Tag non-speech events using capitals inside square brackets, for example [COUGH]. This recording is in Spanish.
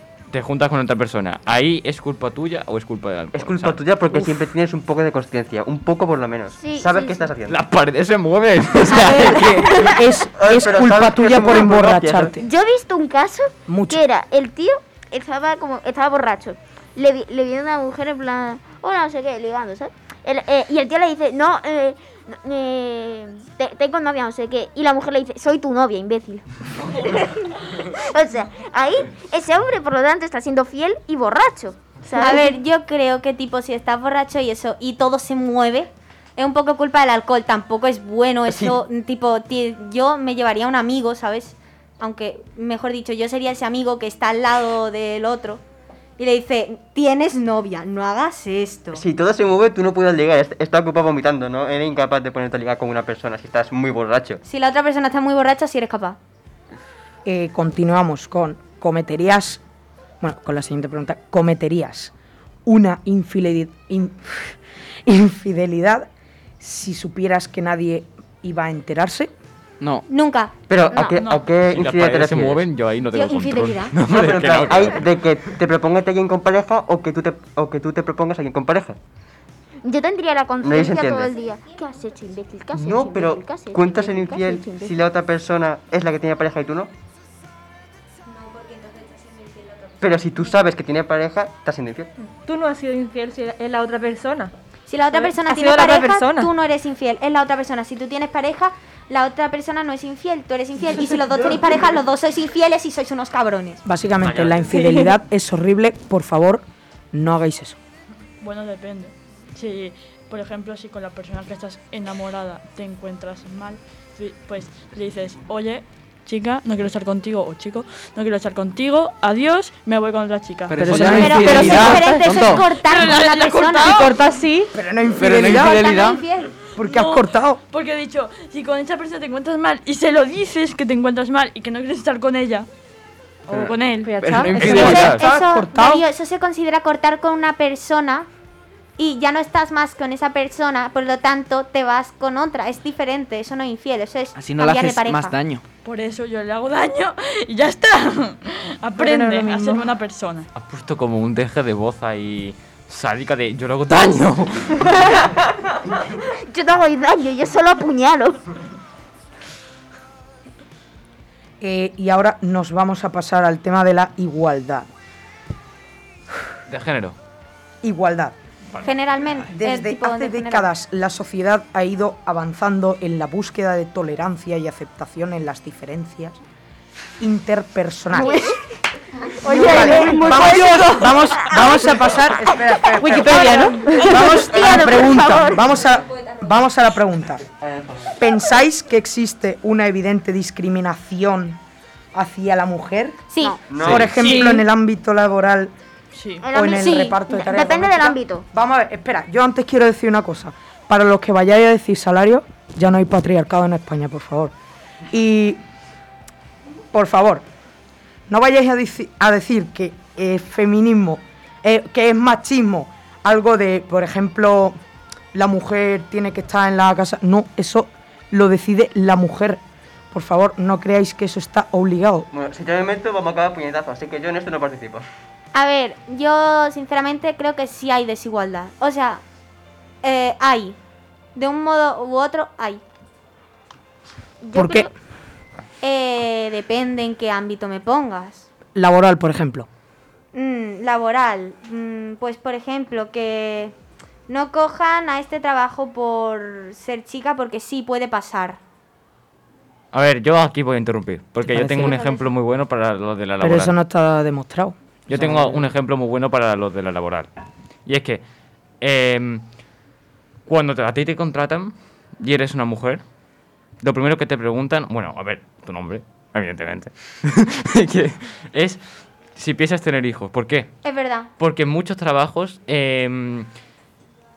te juntas con otra persona. ¿Ahí es culpa tuya o es culpa de algo? Es culpa tuya porque siempre tienes un poco de conciencia, un poco por lo menos. Sí, Sabes sí, qué sí. estás haciendo. Las paredes se mueven. [LAUGHS] o sea, Es, Ay, es pero culpa tuya por emborracharte. yo he visto un caso Mucho. que era el tío estaba como estaba borracho le, vi- le viene una mujer en plan hola no sé qué ligando ¿sabes? El- eh, y el tío le dice no eh, no, eh, te- tengo novia no sé qué y la mujer le dice soy tu novia imbécil [LAUGHS] o sea ahí ese hombre por lo tanto está siendo fiel y borracho ¿sabes? A ver, yo creo que tipo si estás borracho y eso y todo se mueve, es un poco culpa del alcohol, tampoco es bueno eso, tipo, ti- yo me llevaría a un amigo, ¿sabes? Aunque, mejor dicho, yo sería ese amigo que está al lado del otro y le dice, tienes novia, no hagas esto. Si todo se mueve, tú no puedes ligar. est- Estás ocupado vomitando, ¿no? Eres incapaz de ponerte a ligar con una persona si estás muy borracho. Si la otra persona está muy borracha, si eres capaz. Eh, continuamos con cometerías. Bueno, con la siguiente pregunta. ¿Cometerías una infideli- in- [LAUGHS] infidelidad si supieras que nadie iba a enterarse? No. Nunca. Pero, No, ¿a qué, no. ¿a qué si las infidelidad te se refieres? mueven, yo ahí no tengo Yo, control. infidelidad. No, [LAUGHS] No, pero en plan, hay de que te propongas a alguien con pareja o que tú te, o que tú te propongas a alguien con pareja. yo tendría la conciencia todo el día ¿qué has hecho imbécil? ¿qué has hecho No, pero imbécil? ¿Qué has hecho, ¿cuentas en imbécil? ¿Qué has infiel hecho, imbécil? si la otra persona es la que tiene pareja y tú no? Pero si tú sabes que tiene pareja, estás siendo infiel. Tú no has sido infiel si es la otra persona. Si la otra Ha persona sido tiene la otra pareja, persona. tú no eres infiel, es la otra persona. Si tú tienes pareja, la otra persona no es infiel, tú eres infiel. Y si los dos tenéis pareja, los dos sois infieles y sois unos cabrones. Básicamente, la infidelidad [LAUGHS] es horrible. Por favor, no hagáis eso. Bueno, depende. Si, por ejemplo, si con la persona que estás enamorada te encuentras mal, pues le dices, oye, chica, no quiero estar contigo, o chico, no quiero estar contigo, adiós, me voy con otra chica. Pero eso no es Pero, pero si es infidelidad, diferente, eso es cortar Pero con la- persona. cortado. Si cortas sí, Pero no es Pero no infidelidad. infidelidad. ¿Por qué has cortado? Porque he dicho, si con esa persona te encuentras mal y se lo dices que te encuentras mal y que no quieres estar con ella o con él, pues ya Pero está. no Eso infidelidad. es- Eso, ¿Estás eso, eso se considera cortar con una persona y ya no estás más con esa persona, por lo tanto te vas con otra. Es diferente, eso no es infiel, eso es Así no le haces más daño. por eso yo le hago daño y ya está. [LAUGHS] Aprende a ser buena persona. Has puesto como un deje de voz ahí sádica de yo le hago daño. [LAUGHS] Yo no hago daño, yo solo apuñalo. Eh, y ahora nos vamos a pasar al tema de la igualdad. De género. Igualdad. Generalmente, Desde tipo hace de décadas la sociedad ha ido avanzando en la búsqueda de tolerancia y aceptación en las diferencias interpersonales. [LAUGHS] Oye, Vale, es muy vamos, vamos, vamos a pasar. [LAUGHS] Espera, espera, espera. Wikipedia, ¿no? Vamos a la pregunta. Vamos a, vamos a la pregunta. ¿Pensáis que existe una evidente discriminación hacia la mujer? Sí, No. Por ejemplo, Sí. en el ámbito laboral Sí. O en el sí, reparto de tareas. depende del ámbito. Vamos a ver, espera, yo antes quiero decir una cosa. Para los que vayáis a decir salario, ya no hay patriarcado en España, por favor. Y, por favor, no vayáis a decir que es feminismo, eh, que es machismo, algo de, por ejemplo, la mujer tiene que estar en la casa. No, eso lo decide la mujer. Por favor, no creáis que eso está obligado. Bueno, si yo me meto, vamos a acabar puñetazo, así que yo en esto no participo. A ver, yo sinceramente creo que sí hay desigualdad. O sea, eh, hay. De un modo u otro, hay. Yo ¿Por qué? Eh, depende en qué ámbito me pongas. Laboral, por ejemplo. Mm, laboral. Mm, pues por ejemplo, que no cojan a este trabajo por ser chica porque sí puede pasar. A ver, yo aquí voy a interrumpir, porque yo tengo un ejemplo muy bueno para lo de la Pero laboral. eso no está demostrado. Yo tengo un ejemplo muy bueno para lo de la laboral. Y es que em, cuando te- a ti te contratan y eres una mujer, lo primero que te preguntan, bueno, a ver, tu nombre, evidentemente, [LAUGHS] que es si piensas tener hijos. ¿Por qué? Es verdad. Porque en muchos trabajos... em,